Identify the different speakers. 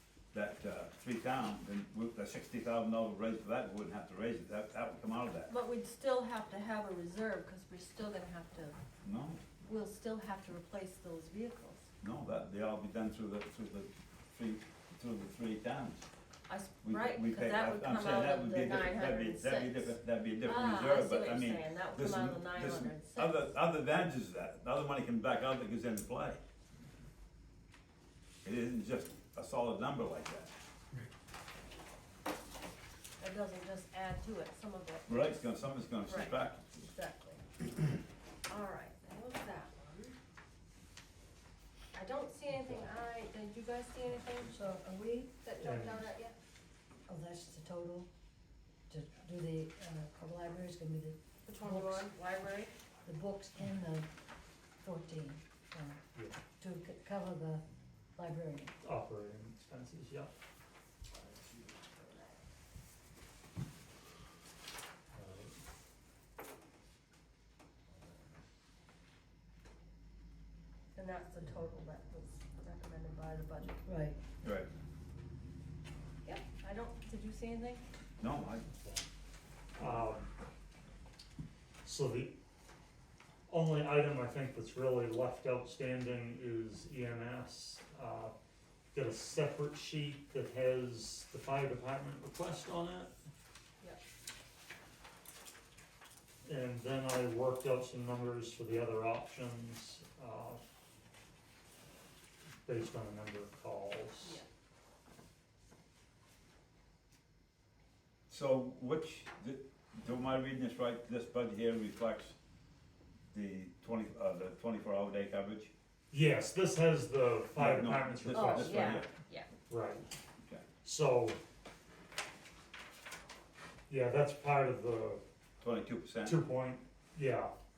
Speaker 1: that, uh, three town, then we- the sixty thousand dollar raise for that, we wouldn't have to raise it, that, that would come out of that,
Speaker 2: But we'd still have to have a reserve, cause we're still gonna have to,
Speaker 1: no?
Speaker 2: we'll still have to replace those vehicles.
Speaker 1: No, that, they all be done through the, through the three, through the three towns.
Speaker 2: I, s-
Speaker 1: We-
Speaker 2: right,
Speaker 1: we
Speaker 2: cause
Speaker 1: pay-
Speaker 2: that
Speaker 1: I'm-
Speaker 2: would
Speaker 1: I'm
Speaker 2: come
Speaker 1: saying
Speaker 2: out
Speaker 1: that
Speaker 2: of
Speaker 1: would
Speaker 2: the
Speaker 1: be different-
Speaker 2: nine hundred and six.
Speaker 1: That'd be, that'd be different, that'd be a different
Speaker 2: Ah,
Speaker 1: reserve, but I mean.
Speaker 2: I see what you're saying, that would
Speaker 1: There's,
Speaker 2: come out of the nine
Speaker 1: there's
Speaker 2: hundred and six.
Speaker 1: other, other advantages to that, other money can back out that goes into play. It isn't just a solid number like that,
Speaker 2: It doesn't just add to it, some of it.
Speaker 1: right, it's gonna, something's gonna sit
Speaker 2: Right.
Speaker 1: back.
Speaker 2: Exactly. All right, that was that one. I don't see anything, I, did you guys see anything
Speaker 3: So are we,
Speaker 2: that jumped out at you?
Speaker 3: oh, that's the total, to do the, uh, our library's gonna be the,
Speaker 2: Which one do you
Speaker 3: Books.
Speaker 2: want, library?
Speaker 3: the books and the fourteen, uh,
Speaker 4: yeah,
Speaker 3: to c- cover the librarian.
Speaker 4: operating expenses, yeah. Alright.
Speaker 2: And that's the total that was recommended by the budget.
Speaker 3: Right.
Speaker 1: Right.
Speaker 2: Yep, I don't, did you see anything?
Speaker 1: No, I,
Speaker 4: Um, so the only item I think that's really left outstanding is EMS. Uh, got a separate sheet that has the fire department request on it.
Speaker 2: Yep.
Speaker 4: And then I worked out some numbers for the other options, uh, based on the number of calls.
Speaker 2: Yeah.
Speaker 1: so which, th- do my reading this right, this budget here reflects the twenty, uh, the twenty-four hour day coverage?
Speaker 4: Yes, this has the fire
Speaker 1: No, no,
Speaker 4: department's
Speaker 1: this-
Speaker 4: request.
Speaker 1: this
Speaker 2: Oh,
Speaker 1: right
Speaker 2: yeah.
Speaker 1: here.
Speaker 4: Right.
Speaker 1: Okay.
Speaker 4: So. Yeah, that's part of the
Speaker 1: Twenty-two percent,
Speaker 4: two point, yeah,